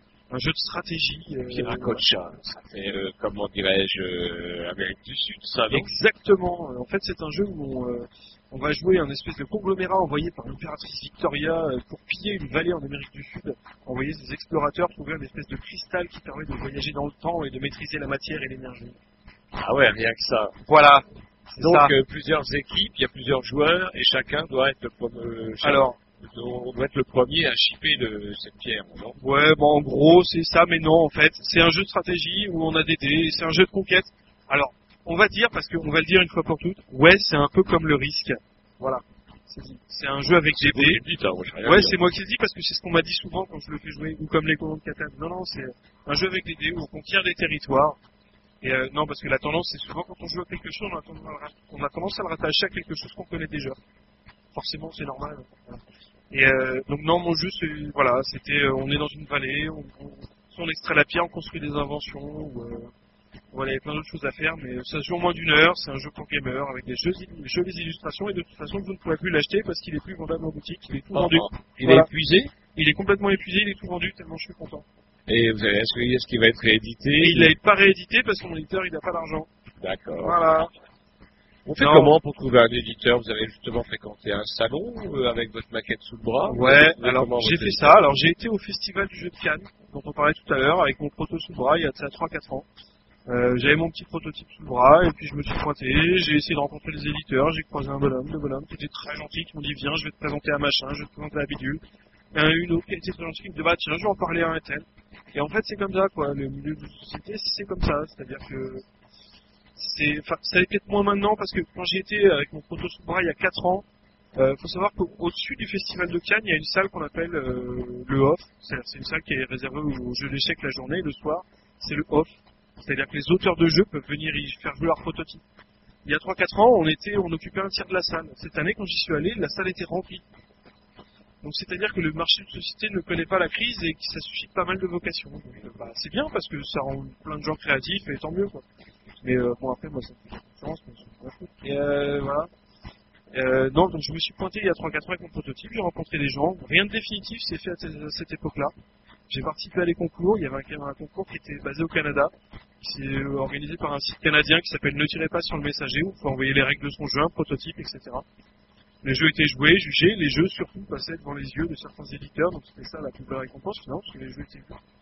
un jeu de stratégie. euh, Viracocha, ça fait, euh, comment dirais-je, euh, Amérique du Sud, ça, non? Exactement. En fait, c'est un jeu où on, euh, on va jouer un espèce de conglomérat envoyé par l'impératrice Victoria euh, pour piller une vallée en Amérique du Sud, envoyer des explorateurs trouver un espèce de cristal qui permet de voyager dans le temps et de maîtriser la matière et l'énergie. Ah ouais, rien que ça. Voilà. Donc euh, plusieurs équipes, il y a plusieurs joueurs et chacun doit être le premier. Alors. on doit être le premier à chipper cette pierre, Ouais, bon, en gros, c'est ça, mais non, en fait. C'est un jeu de stratégie où on a des dés, c'est un jeu de conquête. Alors, on va dire, parce qu'on va le dire une fois pour toutes, ouais, c'est un peu comme le risque. Voilà. C'est dit. Un jeu avec des dés. dites, hein, moi, Ouais, dit. c'est moi qui le dis parce que c'est ce qu'on m'a dit souvent quand je le fais jouer, ou comme les colons de Catane. Non, non, c'est un jeu avec des dés où on conquiert des territoires. Et euh, non, parce que la tendance, c'est souvent quand on joue à quelque chose, on a tendance on a tendance à le rattacher à quelque chose qu'on connaît déjà. Forcément, c'est normal. Voilà. Et euh, donc non, mon jeu, c'est voilà, c'était, euh, on est dans une vallée, on, on, extrait la pierre, on construit des inventions, ou, euh, voilà, il y a plein d'autres choses à faire, mais ça se joue en moins d'une heure, c'est un jeu pour gamers avec des jeux, jolies illustrations, et de toute façon, vous ne pourrez plus l'acheter parce qu'il est plus vendable en boutique, il est tout vendu. Il Voilà. est épuisé Il est complètement épuisé, il est tout vendu, tellement je suis content. Et vous avez, est-ce que- est-ce qu'il va être réédité Et il n'est pas réédité parce que mon éditeur, il n'a pas d'argent. D'accord. Voilà. On fait Non. comment pour trouver un éditeur Vous avez justement fréquenté un salon euh, avec votre maquette sous le bras Ouais, alors j'ai fait ça. Alors j'ai été au festival du jeu de Cannes, dont on parlait tout à l'heure, avec mon proto sous le bras il y a de ça 3-4 ans. Euh, J'avais mon petit prototype sous le bras et puis je me suis pointé, j'ai essayé de rencontrer les éditeurs, j'ai croisé un bonhomme, deux bonhommes qui étaient très gentils, qui m'ont dit viens, je vais te présenter à machin, je vais te présenter à bidule. Et un- une autre gentille qui me dit bah tiens, je en parler à un tel. Et en fait c'est comme ça quoi, le milieu de la société c'est comme ça, c'est-à-dire que c'est, ça l'est peut-être moins maintenant parce que quand j'y étais avec mon proto sous bras il y a 4 ans, euh, faut savoir qu'au-dessus du festival de Cannes, il y a une salle qu'on appelle euh, le off. C'est une salle qui est réservée aux jeux d'échecs la journée le soir, c'est le off. C'est-à-dire que les auteurs de jeux peuvent venir y faire jouer leurs prototypes. Il y a 3-4 ans, on était, on occupait un tiers de la salle. Cette année, quand j'y suis allé, la salle était remplie. Donc c'est-à-dire que le marché de société ne connaît pas la crise et que ça suscite pas mal de vocations. Euh, bah, c'est bien parce que ça rend plein de gens créatifs et tant mieux quoi. Mais euh, bon après moi ça fait confiance, mais. Et euh, voilà. Donc je me suis pointé il y a 3-4 ans avec mon prototype, j'ai rencontré des gens, rien de définitif s'est fait à, cette- époque-là. J'ai participé à des concours, il y avait un, concours qui était basé au Canada, qui s'est organisé par un site canadien qui s'appelle Ne tirez pas sur le messager, où il faut envoyer les règles de son jeu, un prototype, etc. Les jeux étaient joués, jugés, les jeux surtout passaient devant les yeux de certains éditeurs, donc c'était ça la plus belle récompense finalement, parce que les jeux étaient vus.